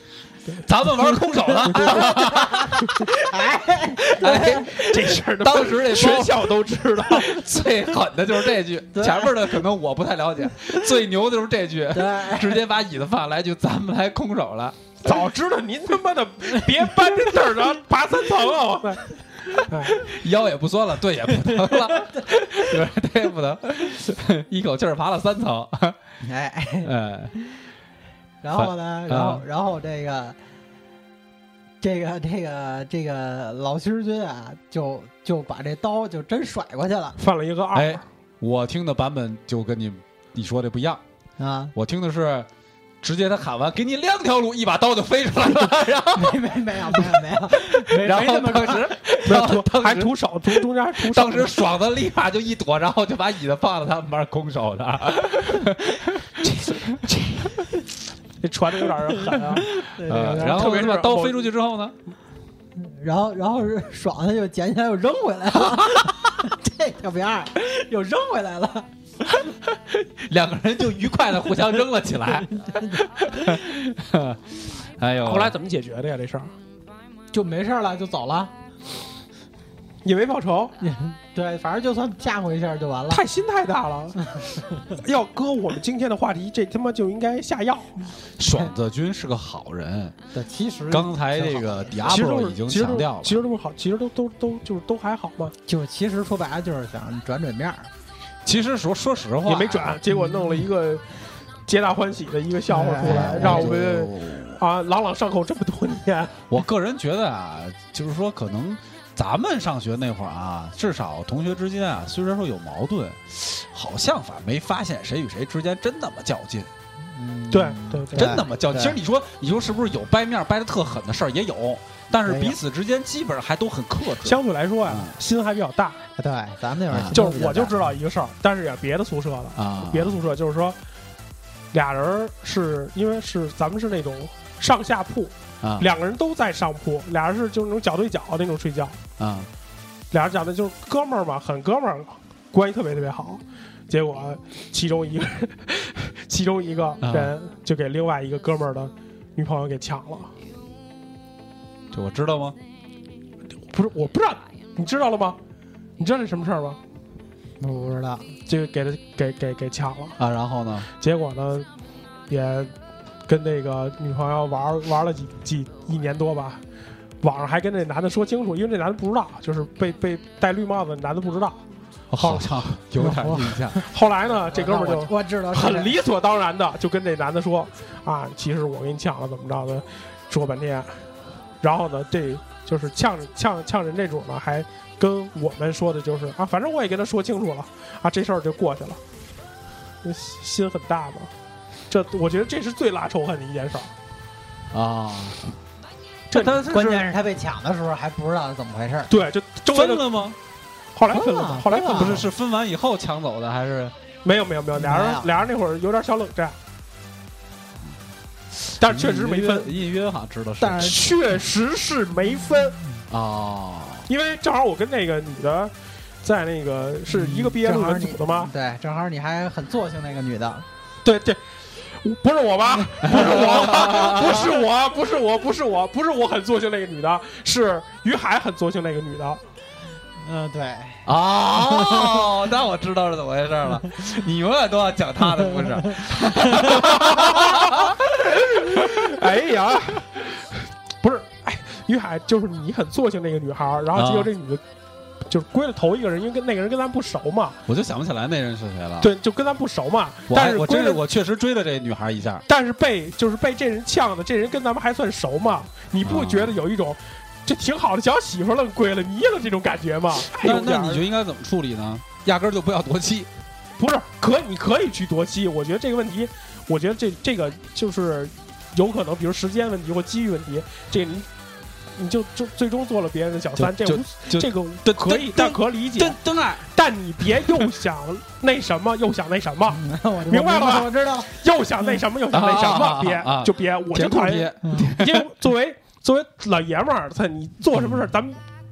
咱们玩空 手呢，哎这事儿他妈当时这全包校都知道。 最狠的就是这句，对前面的可能我不太了解，最牛的就是这句，对，直接把椅子放下来，就咱们来空手了。 早知道您他妈的别搬这凳儿上爬三层啊！我操！哎腰也不酸了，对也不疼了，对对不疼，一口气儿爬了三层，哎， 哎，然后呢，然后然后这个，这个这个这个老星君啊，就就把这刀就真甩过去了犯了一个二，哎哎，我听的版本就跟你你说的不一样， 啊，我听的是直接他喊完，给你两条路，一把刀就飞出来了， 然后没没没有没有哎没有，没然后没那么当可时，没然有后涂当还时涂手，涂中间还涂手。当时爽的立马就一躲，然后就把椅子放到他们班儿空手的。这传的有点儿狠 啊，对呃对对然后特别他是把刀我飞出去之后呢，然后然后是爽的就捡起来又扔回来了， 这小不样儿又扔回来了，两个人就愉快的互相扔了起 来。哎呦，后来怎么解决的呀？这事儿就没事儿了就走了。也没报仇，对，反正就算吓唬一下就完了。太心太大 了。要搁我们今天的话题，这他妈就应该下药。爽子君是个好人，对，其实刚才这个迪亚其实波都罗是已经其实强调都了是，其实都不好，其实都都都就是都还好嘛，就是其实说白了就是想转转面儿，其实说说实话嗯也没转，结果弄了一个皆大欢喜的一个笑话出来，哎让我就们啊朗朗上口这么多年。 我个人觉得啊，就是说可能咱们上学那会儿啊，至少同学之间啊，虽然说有矛盾，好像反没发现谁与谁之间真那么较劲，嗯对对对，真那么较劲。其实你说，你说是不是有掰面掰的特狠的事儿也有，但是没有彼此之间基本上还都很克制。相对来说呀啊嗯，心还比较大。对，咱们那会啊儿就是我就知道一个事儿，但是也别的宿舍的，啊，别的宿舍就是说，俩人儿是因为是咱们是那种上下铺，啊两个人都在上铺，俩人是就是那种脚对脚那种睡觉，啊俩人讲的就是哥们儿嘛，很哥们儿了，关系特别特别好。结果其中一个其中一个人就给另外一个哥们儿的女朋友给抢了，这我知道吗？不是我不知道，你知道了吗？你知道这什么事儿吗？我不知道，这个给他给给给抢了，啊，然后呢？结果呢，也跟那个女朋友玩儿玩了几几一年多吧，网上还跟这男的说清楚，因为这男的不知道，就是被被戴绿帽子的男的不知道。哦好 像有点印象。后来呢，这哥们儿那就我我知道是很理所当然的就跟这男的说啊，其实我给你抢了，怎么着的，说半天，然后呢，这就是呛呛呛人这主呢，还跟我们说的就是啊，反正我也跟他说清楚了啊，这事儿就过去了，那心心很大嘛。这我觉得这是最拉仇恨的一件事儿，啊，这他关键是他被抢的时候还不知道怎么回事儿，对，就周围分的了吗？后来分了分嘛，了后来分分了了不是，是分完以后抢走的，还是没有没有没有，俩没有人俩人那会儿有点小冷战，但是确实没分，隐约好像知道是但是确实是没分。啊，因为正好我跟那个女的在那个是一个嗯毕业论文组的吗？对，正好你还很作性那个女的，嗯对对，我不是我吧？不是我吧，嗯不是我， 不是我，不是我，不是我很作性那个女的，是于海很作性那个女的。嗯，对， 哦，那我知道是怎么回事了。你永远都要讲他的故事，哎呀， 不是，哎，于海就是你很作性那个女孩儿，然后结果这女的。就是归了头一个人，因为跟那个人跟咱不熟嘛， 我就想不起来那人是谁了。，对，就跟咱不熟嘛。啊我还但是我归真了是我确实追了这女孩一下，但是被就是被这人呛的，这人跟咱们还算熟嘛？你不觉得有一种、这挺好的小媳妇儿愣归了你也有这种感觉吗？哎那有那点儿你就应该怎么处理呢？压根儿就不要夺妻。不是可以你可以去夺妻，我觉得这个问题，我觉得这这个就是有可能，比如时间问题或机遇问题，这你你就就最终做了别人的小三，这就无就这个就可以，但可理解真，真爱但你别又想那什么，又想那什么，我明白了吧我知道了，又想那什么，又想那什啊啊啊么，别啊就别，我就填空讨厌题，嗯因为作为作为老爷们儿，他你做什么事儿，咱们